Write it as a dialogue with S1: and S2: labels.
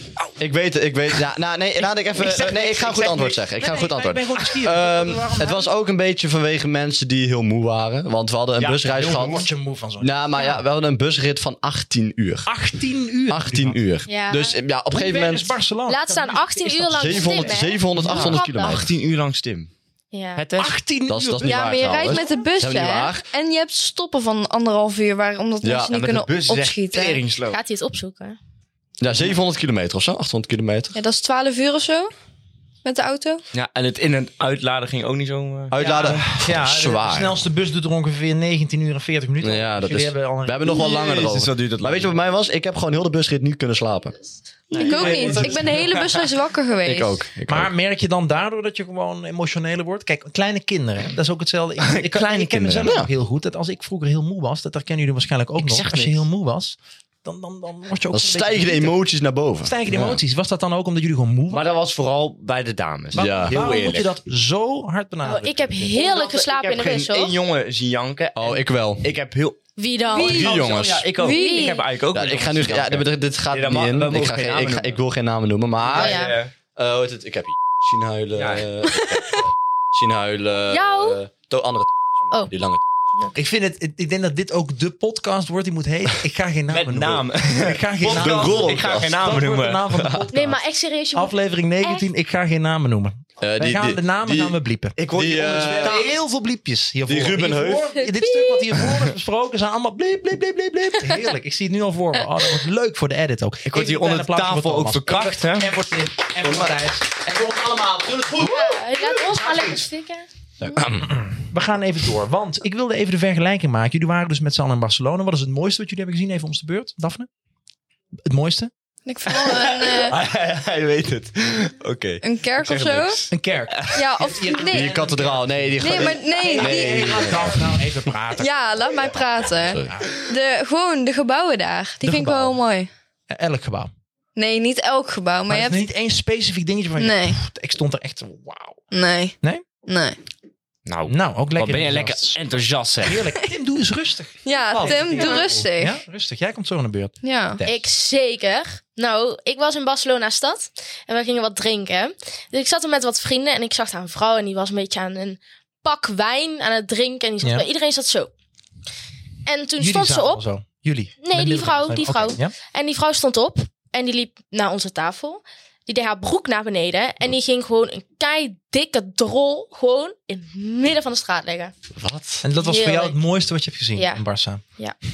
S1: Ik weet het, ik weet het. Ja, nou, nee, laat ik even.
S2: Ik zeg
S1: eh, nee, ik
S2: niks,
S1: ga een
S2: ik
S1: goed
S2: zeg
S1: antwoord
S2: niks.
S1: zeggen. Ik
S2: Nee,
S1: ga een goed
S2: nee,
S1: antwoord.
S2: ik ben gewoon nieuwsgierig.
S1: Ehm,
S2: Waarom
S1: het was ook een beetje vanwege mensen die heel moe waren. Want we hadden een
S3: Ja,
S1: busreis
S3: heel
S2: Word
S1: gehad.
S2: je moe van zo'n...
S1: Nou, maar ja, we hadden een busrit van 18 uur.
S2: 18 uur.
S1: 18 uur.
S4: Ja.
S1: Dus eh, ja, op een
S2: Hoe
S1: gegeven
S2: ver is
S1: moment.
S2: Barcelona.
S4: Laat staan 18 uur lang
S1: 700,
S4: Tim, hè?
S1: 700 800
S4: Ja.
S1: kilometer.
S3: 18 uur lang stim.
S4: Ja.
S3: Het is
S2: 18
S1: Dat is-
S2: uur.
S1: dat is niet
S5: Ja,
S1: waar
S5: maar je rijdt
S1: trouwens.
S5: met de bus,
S1: Dat is niet
S5: hè?
S1: waar.
S5: En je hebt stoppen van anderhalf uur, waar, omdat
S1: Ja,
S5: mensen
S3: en
S5: niet
S3: met de
S5: kunnen
S3: bus is echt
S5: opschieten.
S3: teringslow.
S4: Gaat hij het opzoeken?
S1: Ja, 700 kilometer of zo, 800 kilometer.
S5: Ja, dat is 12 uur of zo, met de auto.
S3: Ja, en het in- en uitladen ging ook niet zo... eh,
S1: Uitladen.
S2: Ja, de-
S1: zwaar.
S2: de snelste bus doet er ongeveer 19 uur en 40 minuten.
S1: Ja,
S2: Dus
S1: dat
S2: jullie
S1: is-
S2: hebben al een-
S1: We hebben nog wel langer
S3: Jezus,
S1: erover.
S3: wat duurt dat
S1: Maar weet je
S3: lang.
S1: wat bij mij was? Ik heb gewoon heel de busrit niet kunnen slapen.
S5: ik ook niet. Ik ben de hele busreis wakker geweest.
S1: Ik ook. Ik
S2: Maar
S1: ook.
S2: merk je dan daardoor dat je gewoon emotioneler wordt? Kijk, kleine kinderen, hè, dat is ook hetzelfde. Ik, ik,
S3: Kleine
S2: ik ken
S3: kinderen,
S2: mezelf
S1: ja.
S2: ook heel goed. Dat als ik vroeger heel moe was, dat herkennen jullie waarschijnlijk ook nog.
S3: zeg
S2: als je
S3: niks.
S2: heel moe was, dan, dan, dan word je ook een
S1: Dan
S2: beetje
S1: stijgen de
S2: verdrietig.
S1: emoties naar boven.
S2: Stijgen de
S1: Ja.
S2: emoties. Was dat dan ook omdat jullie gewoon moe
S3: Maar
S2: waren?
S3: dat was vooral bij de dames.
S1: Maar- Ja.
S2: Waarom-
S3: heel
S2: Waarom moet je
S3: eerlijk.
S2: dat zo hard
S4: Oh,
S3: Nou,
S2: benadrukken?
S4: ik heb heerlijk geslapen in de bus
S3: Ik heb geen
S4: hoor.
S3: één jongen zien janken.
S1: Oh, ik wel.
S3: Ik heb heel...
S4: Wie dan?
S5: Wie?
S1: Drie
S3: Oh,
S1: jongens.
S3: zo, Ja, ik ook.
S5: Wie?
S3: Ik heb eigenlijk ook...
S1: Ja,
S3: wel
S1: ik ga nu.
S3: jongens
S1: Ja,
S3: zien janken.
S1: dit, dit gaat
S3: Ja, dat
S1: niet
S3: mag-
S1: in.
S3: we
S1: Ik,
S3: mogen
S1: ga
S3: geen
S1: geen-
S3: namen
S1: ik, ga- ik
S3: noemen.
S1: wil geen namen noemen, maar.
S4: Ja.
S3: Eh,
S1: eh, hoe heet het? Ik heb zien huilen.
S3: Ja.
S1: eh, ik heb zien huilen.
S4: Jou?
S1: eh, to andere.
S4: Oh.
S1: Die lange.
S2: Ik, vind het, ik ik denk dat dit ook de podcast wordt die moet heten. Ik ga geen namen
S3: Met
S2: noemen.
S3: namen.
S2: Ik ga geen
S3: Podcast.
S2: namen noemen.
S3: Ik ga geen
S2: Dat
S3: namen
S2: wordt de
S3: noemen.
S2: naam van de podcast.
S4: Nee, maar echt serieus. Je moet...
S2: Aflevering 19, ik ga geen namen noemen.
S1: Eh,
S2: Wij gaan de namen
S1: die-
S2: gaan we bliepen.
S3: Ik hoor
S1: Die,
S3: die,
S1: eh,
S2: Er
S3: onderwerpen.
S2: staan heel veel bliepjes hiervoor.
S1: die Ruben
S2: Hiervoor, Dit stuk wat hiervoor is besproken zijn allemaal bliep, bliep, bliep, bliep, bliep. Heerlijk, ik zie het nu al voor me. Oh, dat wordt leuk voor de edit ook. Ik
S3: word hier onder de tafel ook verkracht, hè?
S2: En voor Tim, en voor Matthijs.
S4: Eh, Laat ons maar lekker stikken.
S2: We gaan even door, want ik wilde even de vergelijking maken. Jullie waren dus met z'n allen in Barcelona. Wat is het mooiste wat jullie hebben gezien? Even om de beurt, Daphne. Het mooiste?
S5: Ik vond een, eh,
S3: Hij- Hij weet het. Oké.
S5: een kerk of
S3: Zeg
S5: zo.
S3: niks.
S2: Een kerk.
S5: Ja, of nee.
S1: Die kathedraal. Nee, die
S5: Nee, maar nee. die-
S1: Nee.
S2: Laat Daphne nou even praten.
S5: Ja, laat mij praten. De, gewoon de gebouwen daar. Die
S2: De
S5: vind ik wel
S2: gebouwen.
S5: mooi.
S2: Elk gebouw. Maar,
S5: Nee, niet elk gebouw, maar, je
S2: het
S5: hebt...
S2: is niet één specifiek dingetje van je.
S5: Nee,
S2: Ik stond er echt, wauw.
S5: nee.
S2: Nee?
S5: Nee.
S3: Nou,
S2: Nou, ook lekker.
S3: wat ben je lekker
S2: enthousiast.
S3: enthousiast, zeg.
S2: Heerlijk. Tim, doe eens rustig.
S4: Ah,
S5: Ja,
S2: Wat?
S5: Tim, doe
S2: Ja.
S5: rustig.
S2: Ja, rustig. Jij komt zo aan de beurt.
S5: Ja.
S2: Tess.
S4: Ik zeker. Nou, ik was in Barcelona stad en we gingen wat drinken. Dus ik zat er met wat vrienden en ik zag daar een vrouw en die was een beetje aan een pak wijn aan het drinken. En die zat
S2: Ja.
S4: bij iedereen zat zo. En toen
S2: Jullie
S4: stond ze
S2: zaten
S4: op
S2: al Zo. Jullie.
S4: Nee,
S2: Met
S4: die
S2: middelbare
S4: vrouw,
S2: school.
S4: die
S2: Oké,
S4: vrouw.
S2: ja?
S4: en die vrouw stond op en die liep naar onze tafel. Die deed haar broek naar beneden en die ging gewoon een kei dikke drol gewoon in het midden van de straat liggen.
S1: Wat?
S2: En dat was voor jou
S4: Heerlijk.
S2: het mooiste wat je hebt gezien
S4: Ja.
S2: in Barça.